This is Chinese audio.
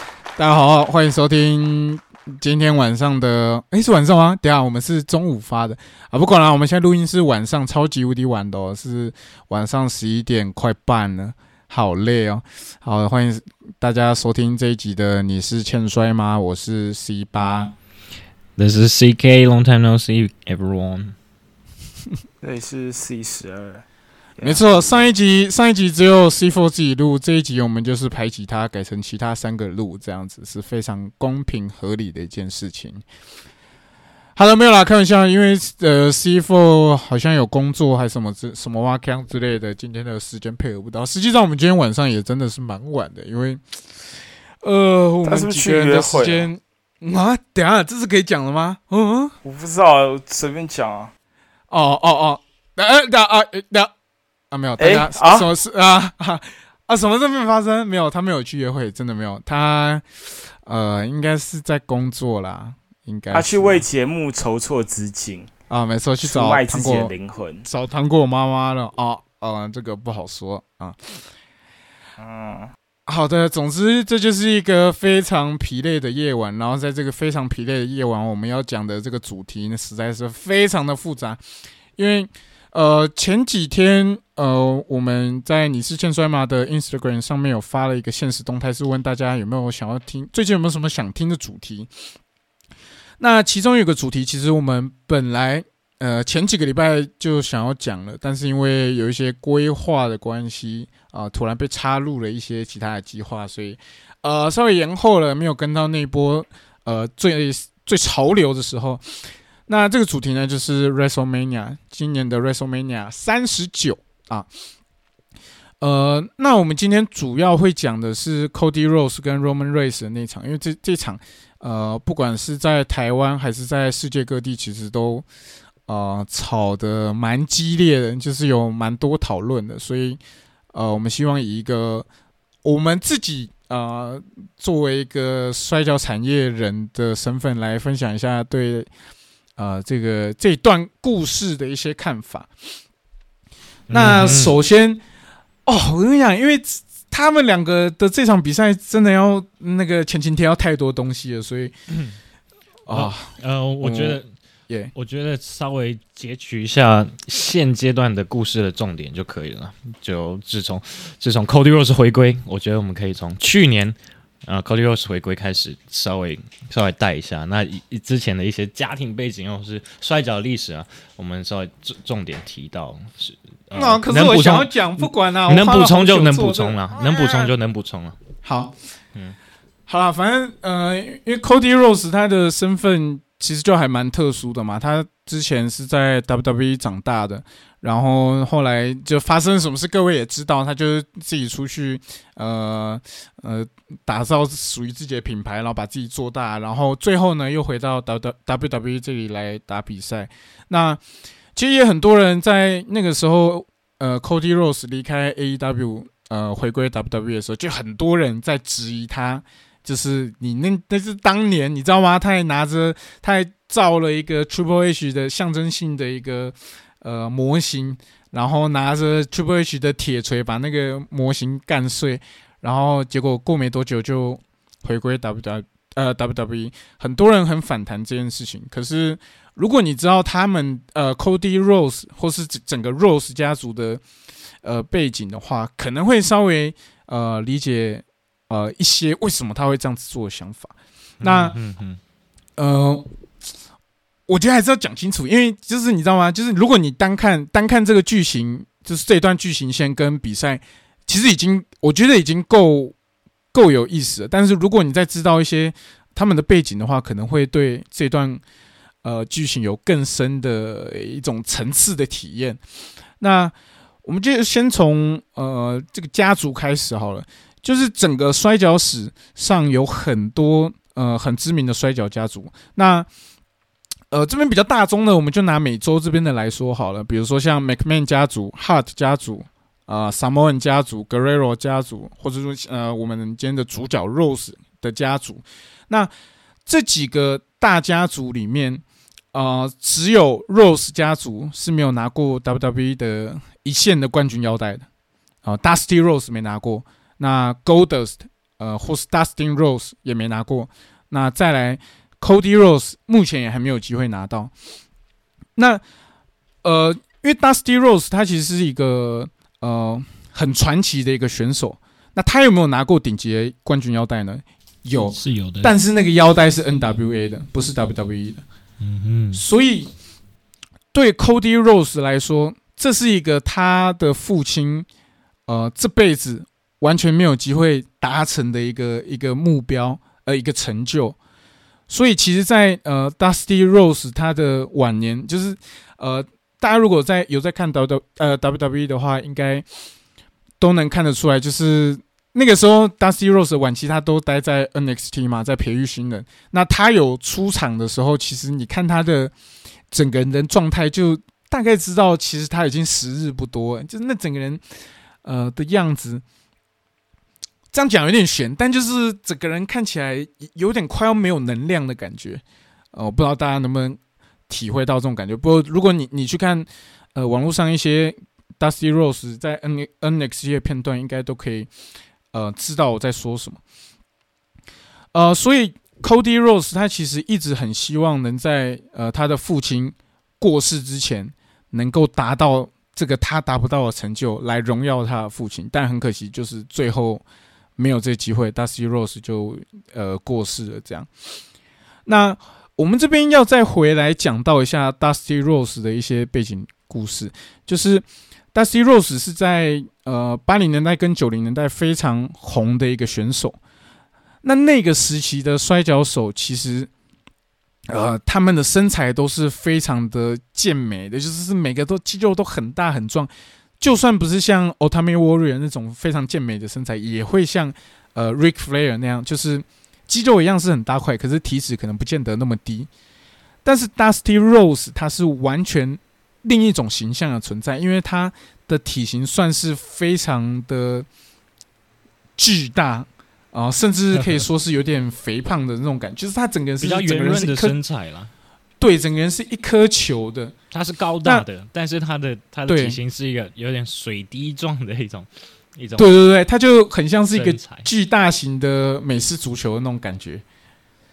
大家好，欢迎收听今天晚上的，诶，是晚上吗？等下我们是中午发的啊，不管了，我们现在录音是晚上，超级无敌晚的哦，是晚上十一点快半了，好累哦。好，欢迎大家收听这一集的，你是欠摔吗？我是 C 八，This is CK. Long time no see, everyone. 这里是 C 十二，没错，上一集上一集只有 C Four 自己录，这一集我们就是排挤他，改成其他三个录，这样子是非常公平合理的一件事情。好了，没有啦，开玩笑，因为呃 C Four 好像有工作还是什么之什么挖坑之类的，今天的时间配合不到。实际上我们今天晚上也真的是蛮晚的，因为呃我们几个人的时间啊，等下这是可以讲的吗？嗯。我不知道，随便讲啊。哦哦哦，呃等啊呃等啊没有，大诶家啊？什么事？啊 啊啊什么事没有发生，没有，他没有去约会，真的没有，他呃应该是在工作啦，应该他去为节目筹措资金，啊没错去找卖自己的糖果灵魂。找糖果妈妈了。啊啊这个不好说啊。嗯，好的，总之这就是一个非常疲累的夜晚，然后在这个非常疲累的夜晚，我们要讲的这个主题呢，实在是非常的复杂，因为呃前几天呃我们在你是欠摔吗的 Instagram 上面有发了一个现实动态，是问大家有没有想要听，最近有没有什么想听的主题。那其中有个主题，其实我们本来呃前几个礼拜就想要讲了，但是因为有一些规划的关系啊、突然被插入了一些其他的计划，所以呃稍微延后了，没有跟到那波呃最最潮流的时候。那这个主题呢，就是 WrestleMania 今年的 WrestleMania 三十九啊。呃，那我们今天主要会讲的是 Cody Rose 跟 Roman Reigns 的那场，因为这这场呃，不管是在台湾还是在世界各地，其实都呃吵得蛮激烈的，就是有蛮多讨论的，所以呃，我们希望以一个我们自己呃作为一个摔跤产业人的身份来分享一下对呃这个这段故事的一些看法。那嗯首先，哦，我跟你讲，因为他们两个的这场比赛真的要那个前情提要太多东西了，所以啊，呃，我觉得，耶、我觉得稍微截取一下现阶段的故事的重点就可以了。就自从自从 Cody Rose 回归，我觉得我们可以从去年。呃，Cody Rose 回归开始，稍微稍微带一下。那以以之前的一些家庭背景或是摔跤历史啊，我们稍微重重点提到是。呃那、可是我想要讲，不管啊，能补充就能补充了，能补充就能补充了。好，嗯好了，反正呃，因为 Cody Rose 他的身份其实就还蛮特殊的嘛，他之前是在 WWE 长大的，然后后来就发生什么事，各位也知道，他就是自己出去呃呃打造属于自己的品牌，然后把自己做大，然后最后呢又回到 W W W 这里来打比赛。那其实也很多人在那个时候，呃，Cody Rose 离开 AEW，呃，回归 WWE 的时候，就很多人在质疑他，就是你那那是当年你知道吗？他还拿着他还造了一个 Triple H 的象征性的一个呃模型，然后拿着 Triple H 的铁锤把那个模型干碎，然后结果过没多久就回归 W W。呃，WWE 很多人很反弹这件事情，可是如果你知道他们呃 Cody Rose 或是整整个 Rose 家族的呃背景的话，可能会稍微呃理解呃一些为什么他会这样子做的想法。那嗯嗯呃，我觉得还是要讲清楚，因为就是你知道吗？就是如果你单看单看这个剧情，就是这段剧情线跟比赛，其实已经我觉得已经够够有意思了。但是如果你再知道一些他们的背景的话，可能会对这段呃剧情有更深的一种层次的体验。那我们就先从呃这个家族开始好了，就是整个摔跤史上有很多呃很知名的摔跤家族。那呃这边比较大宗的，我们就拿美洲这边的来说好了，比如说像 McMahon 家族、Hart 家族。啊、Samoan 家族、Guerrero 家族，或者说呃，我们今天的主角 Rose 的家族，那这几个大家族里面，呃，只有 Rose 家族是没有拿过 WWE 的一线的冠军腰带的啊、Dusty Rose 没拿过，那 Goldust 呃或是 Dustin Rose 也没拿过，那再来 Cody Rose 目前也还没有机会拿到。那呃，因为 Dusty Rose 他其实是一个呃很传奇的一个选手，那他有没有拿过顶级的冠军腰带呢？有，是有的，但是那个腰带是 NWA 的，不是 WWE 的。嗯哼，所以对 Cody Rose 来说，这是一个他的父亲呃这辈子完全没有机会达成的一个一个目标，呃，一个成就。所以其实，在呃 Dusty Rose 他的晚年，就是呃大家如果在有在看 W 呃 WWE 的话，应该都能看得出来，就是那个时候 Dusty Rose 的晚期他都待在 NXT 嘛，在培育新人。那他有出场的时候，其实你看他的整个人的状态，就大概知道其实他已经时日不多，就是那整个人呃的样子。这样讲有点悬，但就是整个人看起来有点快要没有能量的感觉。呃，我不知道大家能不能体会到这种感觉。不过如果你你去看呃网络上一些 Dusty Rose 在 N N X 的片段，应该都可以呃知道我在说什么。呃，所以 Cody Rose 他其实一直很希望能在呃他的父亲过世之前，能够达到这个他达不到的成就，来荣耀他的父亲。但很可惜，就是最后。没有这机会，Dusty Rose 就呃过世了。这样，那我们这边要再回来讲到一下 Dusty Rose 的一些背景故事。就是 Dusty Rose 是在呃八零年代跟九零年代非常红的一个选手。那那个时期的摔跤手，其实呃他们的身材都是非常的健美的，就是每个都肌肉都很大很壮。就算不是像 l t i m a t e Warrior 那种非常健美的身材，也会像呃 Rick Flair 那样，就是肌肉一样是很大块，可是体脂可能不见得那么低。但是 Dusty Rose 他是完全另一种形象的存在，因为他的体型算是非常的巨大啊，甚至可以 说是有点肥胖的那种感觉，就是他整个人是比较圆润的身材啦。对，整个人是一颗球的，他是高大的，但是他的他的体型是一个有点水滴状的一种一种。对对对，他就很像是一个巨大型的美式足球的那种感觉。